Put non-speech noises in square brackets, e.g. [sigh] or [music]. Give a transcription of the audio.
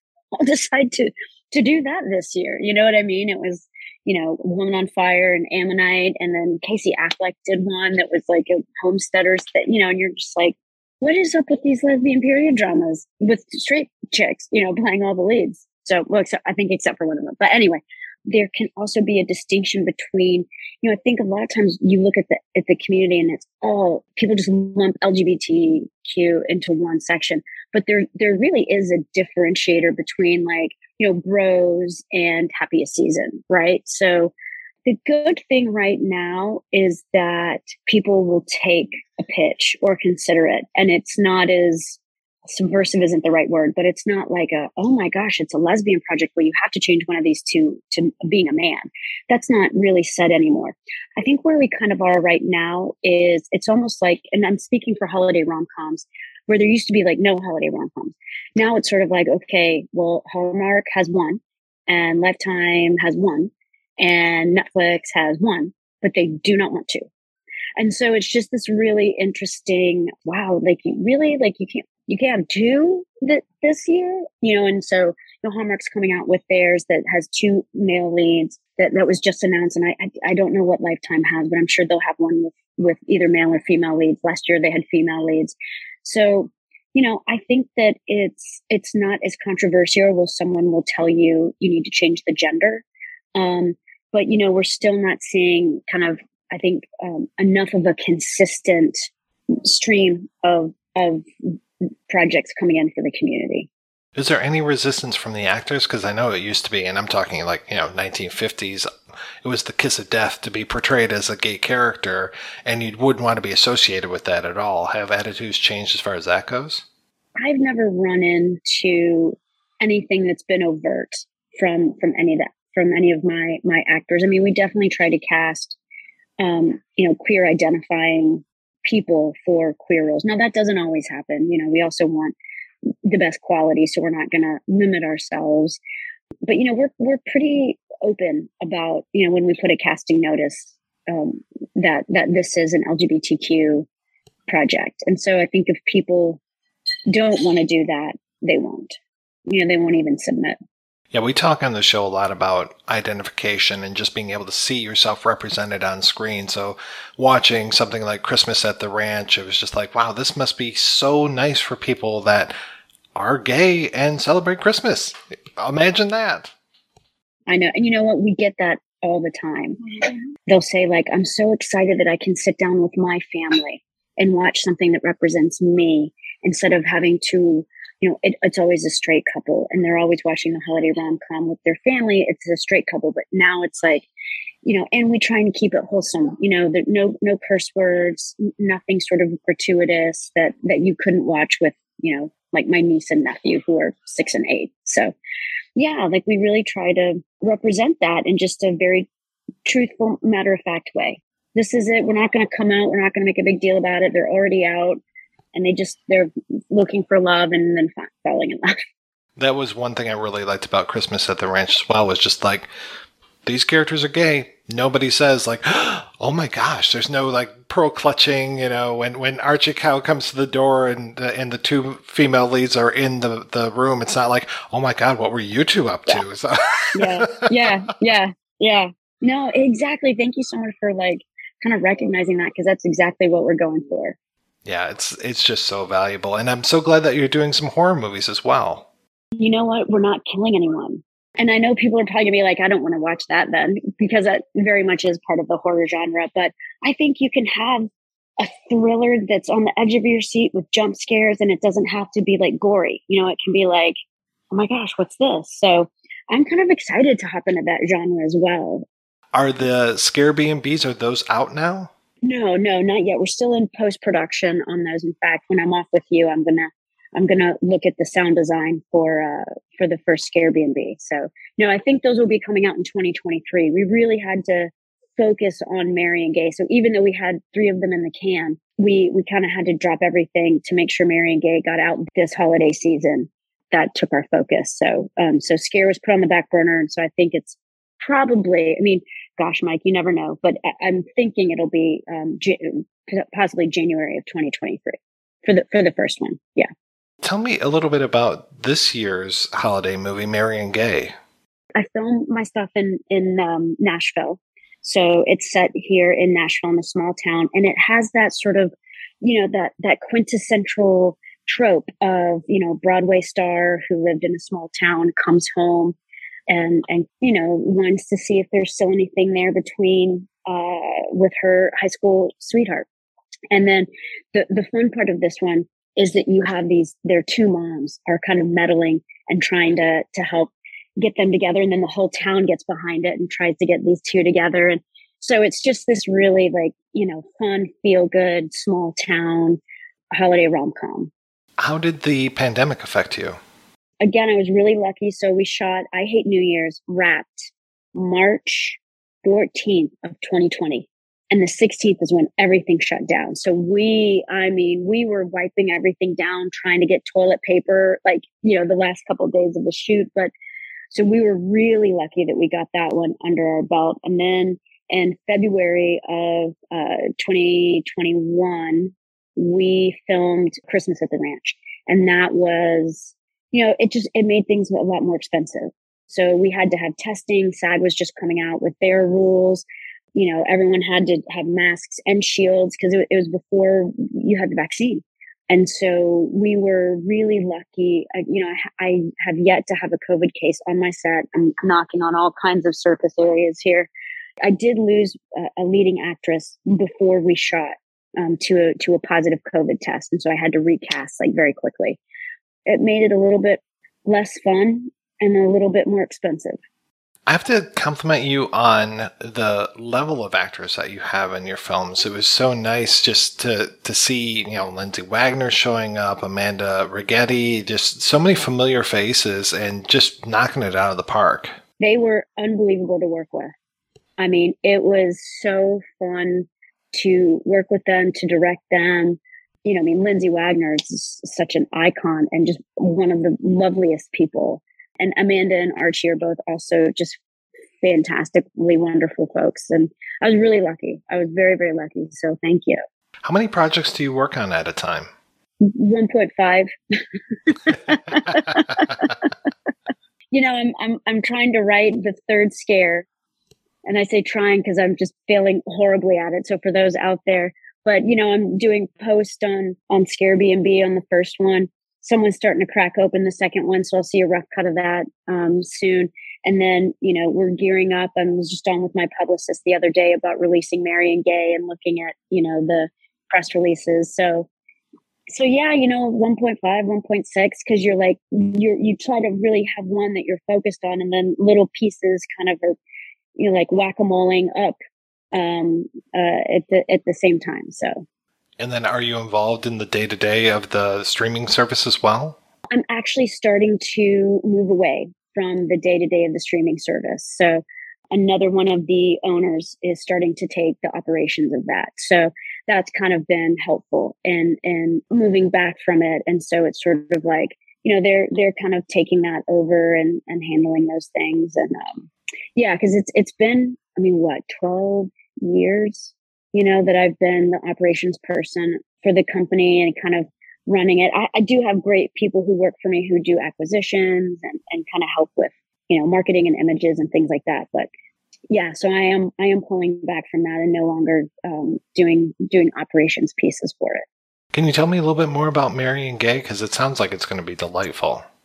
all [laughs] decide to, to do that this year? You know what I mean? It was, you know, Woman on Fire and Ammonite. And then Casey Affleck did one that was like a homesteaders that, you know, and you're just like, what is up with these lesbian period dramas with straight chicks, you know, playing all the leads? So, well, except, I think except for one of them. But anyway, there can also be a distinction between, you know, I think a lot of times you look at the at the community and it's all people just lump LGBTQ into one section, but there there really is a differentiator between like you know bros and happiest season, right? So the good thing right now is that people will take a pitch or consider it, and it's not as subversive isn't the right word, but it's not like a, oh my gosh, it's a lesbian project where you have to change one of these two to being a man. That's not really said anymore. I think where we kind of are right now is it's almost like, and I'm speaking for holiday rom coms, where there used to be like no holiday rom coms. Now it's sort of like, okay, well, Hallmark has one and Lifetime has one and Netflix has one, but they do not want to. And so it's just this really interesting, wow, like you really, like you can't you can have two that this year, you know, and so you know, Hallmark's coming out with theirs that has two male leads that, that was just announced. And I, I, I don't know what Lifetime has, but I'm sure they'll have one with, with either male or female leads. Last year they had female leads. So, you know, I think that it's, it's not as controversial where someone will tell you you need to change the gender. Um, but you know, we're still not seeing kind of, I think, um, enough of a consistent stream of, of projects coming in for the community. Is there any resistance from the actors? Because I know it used to be, and I'm talking like, you know, 1950s, it was the kiss of death to be portrayed as a gay character, and you wouldn't want to be associated with that at all. Have attitudes changed as far as that goes? I've never run into anything that's been overt from from any of that from any of my my actors. I mean, we definitely try to cast um, you know, queer identifying people for queer roles. Now that doesn't always happen. You know, we also want the best quality, so we're not going to limit ourselves. But you know, we're we're pretty open about you know when we put a casting notice um, that that this is an LGBTQ project, and so I think if people don't want to do that, they won't. You know, they won't even submit. Yeah, we talk on the show a lot about identification and just being able to see yourself represented on screen. So, watching something like Christmas at the Ranch, it was just like, wow, this must be so nice for people that are gay and celebrate Christmas. Imagine that. I know. And you know what? We get that all the time. Mm-hmm. They'll say, like, I'm so excited that I can sit down with my family and watch something that represents me instead of having to you know, it, it's always a straight couple and they're always watching the holiday rom com with their family. It's a straight couple, but now it's like, you know, and we try and keep it wholesome, you know, there, no, no curse words, nothing sort of gratuitous that, that you couldn't watch with, you know, like my niece and nephew who are six and eight. So yeah, like we really try to represent that in just a very truthful, matter of fact way. This is it. We're not going to come out. We're not going to make a big deal about it. They're already out and they just they're looking for love and then falling in love. [laughs] That was one thing I really liked about Christmas at the Ranch as well. Was just like these characters are gay. Nobody says like, [gasps] "Oh my gosh!" There's no like pearl clutching. You know, when when Archie Cow comes to the door and the, and the two female leads are in the the room, it's not like, "Oh my god, what were you two up yeah. to?" So yeah, yeah, yeah, yeah. No, exactly. Thank you so much for like kind of recognizing that because that's exactly what we're going for. Yeah, it's it's just so valuable, and I'm so glad that you're doing some horror movies as well. You know what? We're not killing anyone, and I know people are probably gonna be like, "I don't want to watch that then," because that very much is part of the horror genre. But I think you can have a thriller that's on the edge of your seat with jump scares and it doesn't have to be like gory. You know, it can be like, oh my gosh, what's this? So I'm kind of excited to hop into that genre as well. Are the Scare B&Bs, are those out now? No, no, not yet. We're still in post production on those. In fact, when I'm off with you, I'm gonna I'm gonna look at the sound design for uh, for the first B&B. So no, I think those will be coming out in 2023. We really had to focus on Merry & Gay. So even though we had three of them in the can, we we kind of had to drop everything to make sure Merry & Gay got out this holiday season. That took our focus. So um, so Scare was put on the back burner, and so I think it's probably. I mean, gosh, Mike, you never know, but I, am thinking it'll be um, possibly January of 2023 for the for the first one. Yeah. Tell me a little bit about this year's holiday movie, Merry & Gay. I filmed my stuff in in um, Nashville, so it's set here in Nashville in a small town, and it has that sort of, you know, that that quintessential trope of you know Broadway star who lived in a small town comes home and and you know wants to see if there's still anything there between uh, with her high school sweetheart. And then the the fun part of this one is that you have these their two moms are kind of meddling and trying to to help get them together and then the whole town gets behind it and tries to get these two together and so it's just this really like you know fun feel good small town holiday rom-com how did the pandemic affect you again, I was really lucky. So we shot I Hate New Year's wrapped March 14th of 2020. And the 16th is when everything shut down. So we, I mean, we were wiping everything down, trying to get toilet paper, like, you know, the last couple of days of the shoot. But so we were really lucky that we got that one under our belt. And then in February of uh, 2021, we filmed Christmas at the Ranch. And that was you know, it just, it made things a lot more expensive. So we had to have testing. SAG was just coming out with their rules. You know, everyone had to have masks and shields because it, it, was before you had the vaccine. And so we were really lucky. I, you know, I, I have yet to have a COVID case on my set. I'm knocking on all kinds of surface areas here. I did lose a, a leading actress before we shot um, to a to a positive COVID test, and so I had to recast like very quickly it made it a little bit less fun and a little bit more expensive. I have to compliment you on the level of actors that you have in your films. It was so nice just to to see, you know, Lindsay Wagner showing up, Amanda Righetti, just so many familiar faces and just knocking it out of the park. They were unbelievable to work with. I mean, it was so fun to work with them, to direct them, you know, I mean, Lindsay Wagner is such an icon and just one of the loveliest people. And Amanda and Archie are both also just fantastically wonderful folks. And I was really lucky. I was very, very lucky. So thank you. How many projects do you work on at a time? 1.5. [laughs] you know, I'm, I'm, I'm trying to write the third scare. And I say trying because I'm just failing horribly at it. So for those out there, but you know, I'm doing post on on Scare B&B on the first one. Someone's starting to crack open the second one, so I'll see a rough cut of that um, soon. And then, you know, we're gearing up. I was just on with my publicist the other day about releasing Merry & Gay and looking at, you know, the press releases. So, so yeah, you know, 1.5, 1.6, because you're like, you you try to really have one that you're focused on, and then little pieces kind of are, you know, like whack a moling up um, uh, at the at the same time. So. And then, are you involved in the day to day of the streaming service as well? I'm actually starting to move away from the day to day of the streaming service. So, another one of the owners is starting to take the operations of that. So, that's kind of been helpful in in moving back from it. And so, it's sort of like you know they're they're kind of taking that over and and handling those things. And um, yeah, because it's it's been I mean what twelve years, you know, that I've been the operations person for the company and kind of running it. I, I do have great people who work for me who do acquisitions and, and kind of help with, you know, marketing and images and things like that. But yeah, so I am I am pulling back from that and no longer um, doing doing operations pieces for it. Can you tell me a little bit more about Merry & Gay? Because it sounds like it's going to be delightful.